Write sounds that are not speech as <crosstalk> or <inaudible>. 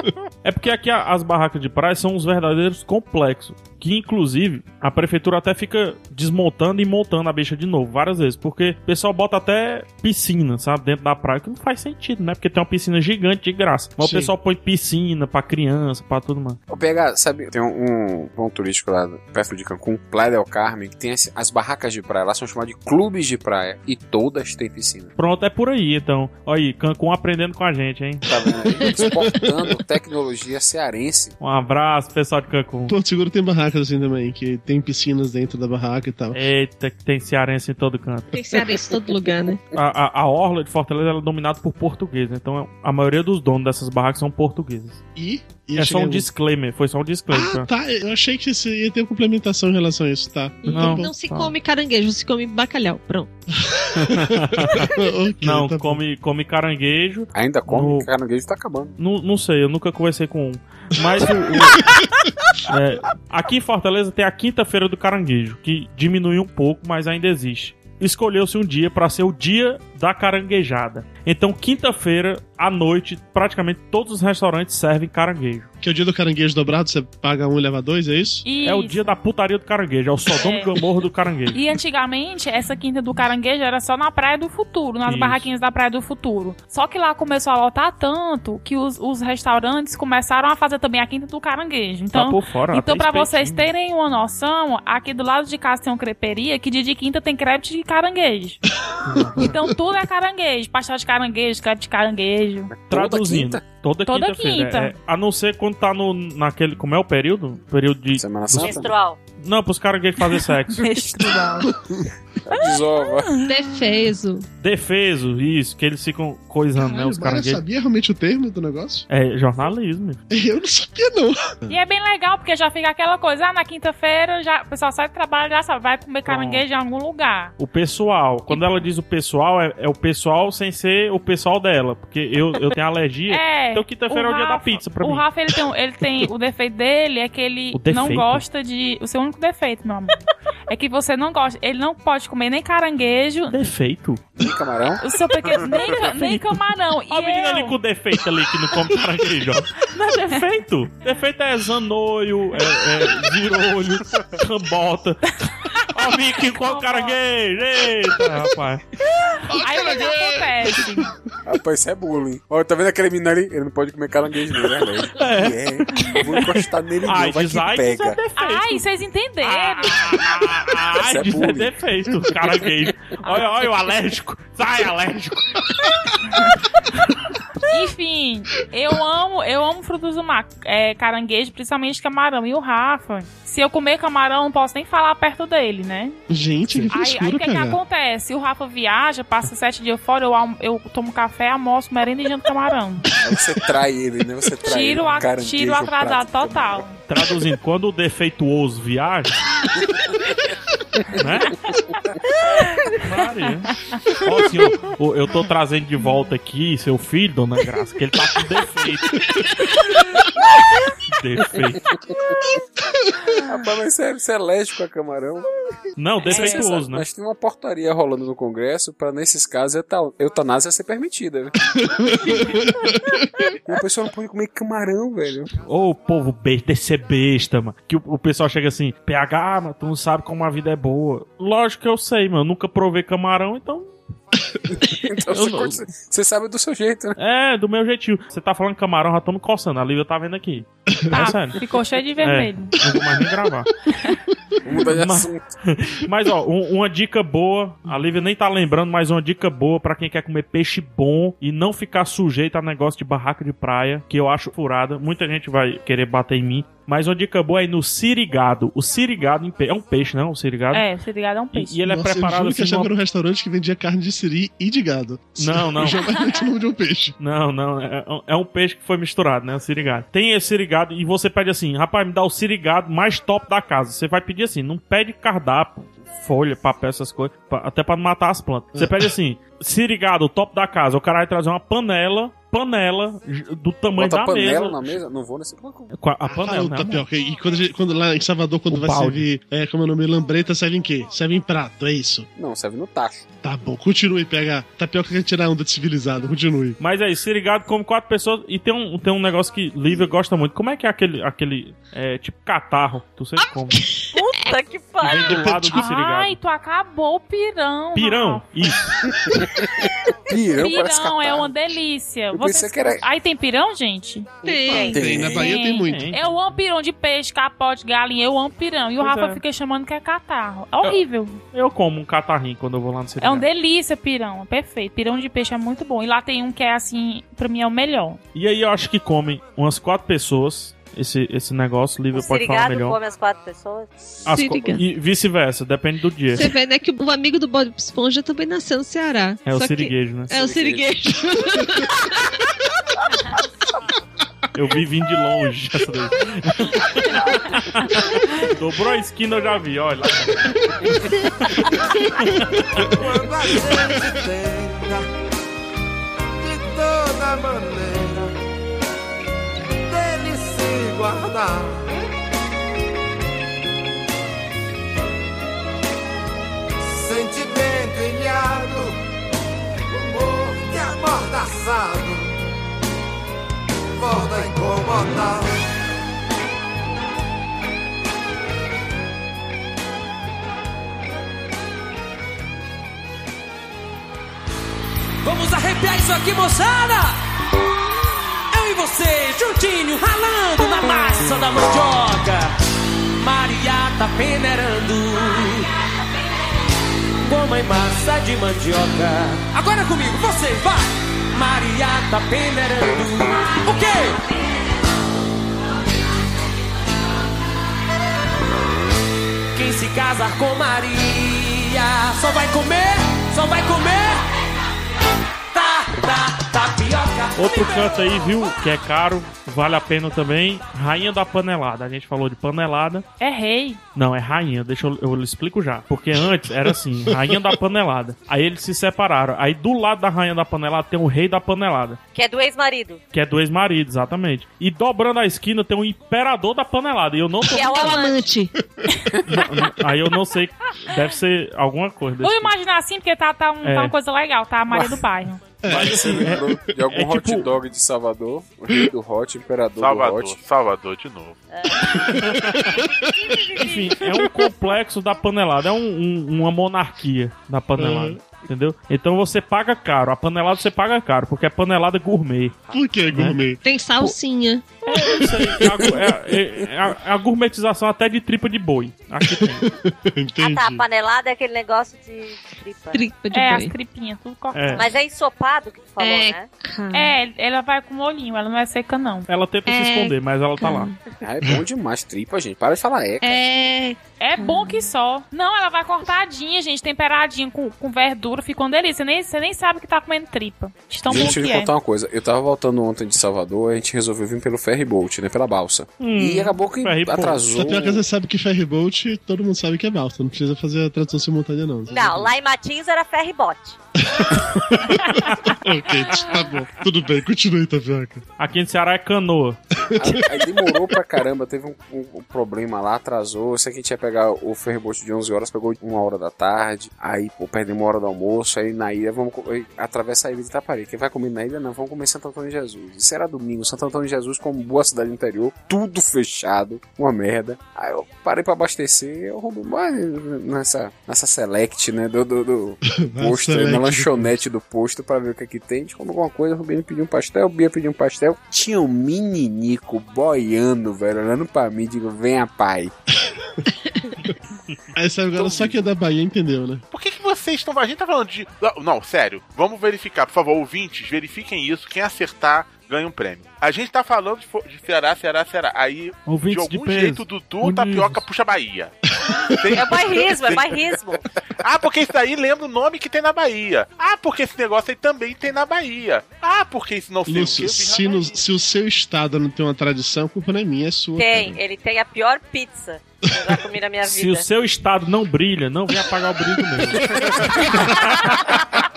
É porque aqui a- as barracas de praia são uns verdadeiros complexos. Que inclusive a prefeitura até fica desmontando e montando a bicha de novo várias vezes. Porque o pessoal bota até piscina, sabe? Dentro da praia, que não faz sentido, né? Porque tem uma piscina gigante de graça. Mas Sim. o pessoal põe piscina pra criança, pra tudo, mano. Ô, PH, sabe, tem um, um ponto turístico lá perto de Cancún, Playa del Carmen, que tem as, as barracas de praia. Lá são chamadas de clubes de praia e todas <laughs> têm piscina. Pronto, é por aí então. Olha aí, Cancún aprendendo com a gente, hein? Tá vendo aí? Exportando tecnologia cearense. Um abraço, pessoal de Cancún. Porto Seguro tem barracas assim também, que tem piscinas dentro da barraca e tal. Eita, que tem cearense em todo canto. Tem é cearense em todo lugar, né? A, a, a orla de Fortaleza ela é dominada por portugueses, então a maioria dos donos dessas barracas são portugueses. E? é só um cheguei- disclaimer, foi só um disclaimer. Ah, tá. Eu achei que isso ia ter uma complementação em relação a isso, tá? E Não, se come caranguejo, se come bacalhau. Pronto. Tá não, come, come caranguejo. Ainda come? No- Caranguejo tá acabando. Não, não sei, eu nunca conversei com um. Mas <laughs> o, o- é, aqui em Fortaleza tem a quinta-feira do caranguejo, que diminuiu um pouco, mas ainda existe. Escolheu-se um dia pra ser o dia da caranguejada. Então, quinta-feira à noite, praticamente todos os restaurantes servem caranguejo. Que é o dia do caranguejo dobrado, você paga um e leva dois, é isso? É o dia da putaria do caranguejo, é o Sodoma É. e Gomorra do caranguejo. E antigamente, essa quinta do caranguejo era só na Praia do Futuro, nas Isso. barraquinhas da Praia do Futuro. Só que lá começou a lotar tanto que os, os restaurantes começaram a fazer também a quinta do caranguejo. Então, tá por fora, ela então tem para espetinho. vocês terem uma noção, aqui do lado de casa tem uma creperia que dia de quinta tem crepe de caranguejo. então tudo é caranguejo, pastel de caranguejo, crepe de caranguejo. Traduzindo. Toda, Toda quinta-feira. quinta. é, a não ser quando tá no, naquele. Como é o período? Período de. Semana Menstrual. Não, pros caranguejos fazer <laughs> sexo. Menstrual. Desova. <laughs> Defeso. Defeso, isso, que eles ficam coisando, né? Os O cara caranguejos. sabia realmente o termo do negócio? É jornalismo. <laughs> Eu não sabia, não. E é bem legal, porque já fica aquela coisa, ah, na quinta-feira já, o pessoal sai do trabalho, já sabe, vai comer caranguejo em algum lugar. Então, O pessoal. Quando ela diz o pessoal, é, é o pessoal sem ser o pessoal dela. Porque eu, eu tenho alergia. <laughs> É, então quinta-feira é o dia da Rafa- pizza pra o mim. Rafa, ele tem, um- ele tem. O defeito dele é que ele O defeito? não gosta de. O seu único defeito, meu <laughs> amor. é que você não gosta. Ele não pode comer nem caranguejo. Defeito? Camarão? O seu pequeno. Nem, ca- nem camarão. E A menina eu- ali com defeito ali, que não come caranguejo. ó. <laughs> Não é defeito. Defeito é zanoio, é, é girolho, cambota. <laughs> Ó, o Mickey com o caranguejo. Eita, rapaz. Aí o que que acontece? Rapaz, isso é bullying. Olha, tá vendo aquele menino ali? Ele não pode comer caranguejo, não, né, velho? <laughs> É. Eu vou encostar nele, não. Ai, Vai que design, isso é pega. Ai, vocês entenderam. Ai, Isso é isso é bullying. defeito, caranguejo. Olha, olha o alérgico. Sai, alérgico. Enfim, eu amo, eu amo frutos do mar, é, caranguejo, principalmente camarão. E o Rafa, se eu comer camarão, não posso nem falar perto dele, né? Gente, que Aí, aí frescura, o que, é que cara. acontece? O Rafa viaja, passa sete dias fora, eu, almo- eu tomo café, almoço, merenda e janto camarão. Aí você trai ele, né? Você trai ele. Tiro, a, Caranguejo, tiro atrasado prato. total. Traduzindo, quando o defeituoso viaja. né? Maria. Ó, assim, ó, ó, eu tô trazendo de volta aqui seu filho, dona Graça, que ele tá com defeito. defeito. Rapaz, mas sério, você é alérgico a camarão? Não, Você defeituoso, sabe, né? Mas tem uma portaria rolando no Congresso pra, nesses casos, euta- eutanásia ser permitida. <laughs> viu? uma pessoa não pode comer camarão, velho. Ô, povo besta, esse é besta, mano. Que o, o pessoal chega assim, PH, mas tu não sabe como a vida é boa. Lógico que eu sei, mano. Eu nunca provei camarão, então. Então você, pode- você sabe do seu jeito, né? É, do meu jeitinho. Você tá falando camarão, já tô me coçando. A Lívia tá vendo aqui. Tá, é sério. ficou cheio de vermelho. É, não vou mais nem gravar. Mas, mas, ó, um- uma dica boa, a Lívia nem tá lembrando, mas uma dica boa pra quem quer comer peixe bom e não ficar sujeito a negócio de barraca de praia, que eu acho furada. Muita gente vai querer bater em mim. Mas uma dica boa é ir no sirigado. O sirigado em pe- é um peixe, não? O sirigado? É, se ligado é um peixe. E, e ele Nossa, é eu preparado juro que assim. achava que numa- era um restaurante que vendia carne de siri e de gado. Não, <laughs> não. Jamais o nome de um peixe. Não, não. É, é um peixe que foi misturado, né? O sirigado. Tem esse sirigado e você pede assim, rapaz, me dá o sirigado mais top da casa. Você vai pedir assim, não pede cardápio, folha, papel, essas coisas, pa- até pra não matar as plantas. Você pede assim, sirigado, top da casa. O cara vai trazer uma panela, panela j- do tamanho Bota da panela mesa. na mesa? Não vou nesse banco. Com a, a Fala panela, o né? tapioca. E quando, a gente- quando lá em Salvador, quando O vai balde. servir, é, como é o nome, lambreta, serve em quê? Serve em prato, é isso. Não, serve no tacho. Tá bom, continue, PH. Tapioca quer tirar onda de civilizado, um- continue. Mas é isso, sirigado come quatro pessoas e tem um, tem um negócio que Lívia gosta muito. Como é que é aquele, aquele é, tipo catarro? Tu sei como. Puta que pariu. Vem do lado do sirigado. Ai, tu acabou o pirão. Pirão, isso. Pirão, Pirão é uma delícia. tá. Eu Vocês... pensei que era- Aí tem pirão, gente? Tem. Tem, né, na Bahia tem muito. Eu amo pirão de peixe, capote, galinha, eu amo pirão. E o Pois Rafa é. fica chamando que é catarro. É horrível. Eu como um catarrinho quando eu vou lá no É sirigado. uma delícia pirão, é perfeito. Pirão de peixe é muito bom. E lá tem um que é assim, pra mim é o melhor. E aí eu acho que comem umas quatro pessoas esse, esse negócio, Lívia pode falar um Sirigado melhor. come as quatro pessoas. As co- e vice-versa, depende do dia. Você vê, né, que o amigo do Bob Esponja também nasceu no Ceará. É o Só que- siriguejo, né? É o siriguejo. Eu vi vindo de longe essa <laughs> daí. Dobrou a esquina, eu já vi, olha. Quando a gente tenta de toda maneira dele se guardar. Sentimento ilhado, humor que amordaçado, vou botar. Vamos arrepiar isso aqui, moçada! Eu e você, juntinho, ralando na massa da mandioca. Maria tá peneirando. Como em massa de mandioca. Agora comigo, você vai! Maria tá peneirando. O quê? Quem se casar com Maria só vai comer, só vai comer. Tá, tá, tapioca. Outro canto aí, viu? Que é caro, vale a pena também. Rainha da panelada. A gente falou de panelada. É rei. Não, é rainha, deixa eu, eu explico já. Porque antes era assim, rainha da panelada. Aí eles se separaram. Aí do lado da rainha da panelada tem o rei da panelada, Que é do ex-marido. que é do ex-marido, exatamente. E dobrando a esquina tem o imperador da panelada. E eu não tô. <laughs> Que é o amante. Aí eu não sei, deve ser alguma coisa. tipo. Vamos imaginar assim, porque tá, tá, um- É. tá uma coisa legal, tá? A Maria do Bairro. Você assim, lembrou um é de algum tipo hot dog de Salvador? O rei do hot, o imperador Salvador, do hot. Salvador de novo. <laughs> Enfim, é um complexo da panelada, é um- um- uma monarquia da panelada. Uhum. Entendeu? Então você paga caro. A panelada você paga caro, porque é panelada gourmet. Por que gourmet? Né? Tem salsinha. É, é a, é a gourmetização até de tripa de boi. Aqui tem. Ah tá, a panelada é aquele negócio de tripa. Tripa É, as tripinhas, tudo cortado. É. Mas é ensopado que tu falou, É, né? É, ela vai com molhinho, ela não é seca, não. Ela tenta se É, esconder, mas ela tá lá. Ah, é bom demais, tripa, gente. Para de falar é. É. É bom que só. Não, ela vai cortadinha, gente, temperadinha com, com verdura, fica uma delícia. Você nem, você nem sabe que tá comendo tripa. De tão bom Gente, deixa eu que lhe é. contar uma coisa. Eu tava voltando ontem de Salvador, a gente resolveu vir pelo ferryboat, né? Pela balsa. Hum. e acabou que <laughs> atrasou. Só pior que você sabe que ferryboat, todo mundo sabe que é balsa. Não precisa fazer a tradução simultânea, não. Não, lá em Matins era ferribote. ok, tá bom. Tudo bem, continue, Tapioca. Aqui no Ceará é canoa. Aí- Aí demorou pra caramba, teve um, um- um problema lá, atrasou. Eu sei que a gente ia pegar o ferryboat de 11 horas, pegou uma hora da tarde. Aí, pô, perdemos uma hora do almoço. Aí na ilha, vamos. co- aí, Atravessa a ilha de Itapari. Quem vai comer na ilha, não. Vamos comer em Santo Antônio de Jesus. Isso era domingo. Santo Antônio de Jesus, como boa cidade do interior, tudo fechado, uma merda. Aí eu parei pra abastecer. Eu roubei mais nessa, nessa select, né? Do, do, do Na posto, aí, select na do lanchonete do posto pra ver o que é que tem. A gente comeu alguma coisa, o Rubinho pediu um pastel, o Bia pediu um pastel. Tinha um meninico boiando, velho, olhando pra mim, digo, venha pai. Aí sabe agora, só que é da Bahia entendeu, né? Por que, que vocês estão. A gente tá falando de. Não, Não, sério. Vamos verificar, por favor, ouvintes, verifiquem isso. Quem acertar ganha um prêmio. A gente tá falando de, fo- de Ceará, Ceará, Ceará. Aí, Ouvintes de de algum peso, jeito, Dudu ou Tapioca puxa Bahia. Tem- É bairrismo, é bairrismo. Ah, porque isso aí lembra o nome que tem na Bahia. Ah, porque esse negócio aí também tem na Bahia. Ah, porque isso não sei Lúcio, o que. se, no- se o seu estado não tem uma tradição, a culpa não é minha, é sua. Tem, ele tem a pior pizza que eu já comi na minha Se o vida. seu estado não brilha, não vem apagar o brilho mesmo.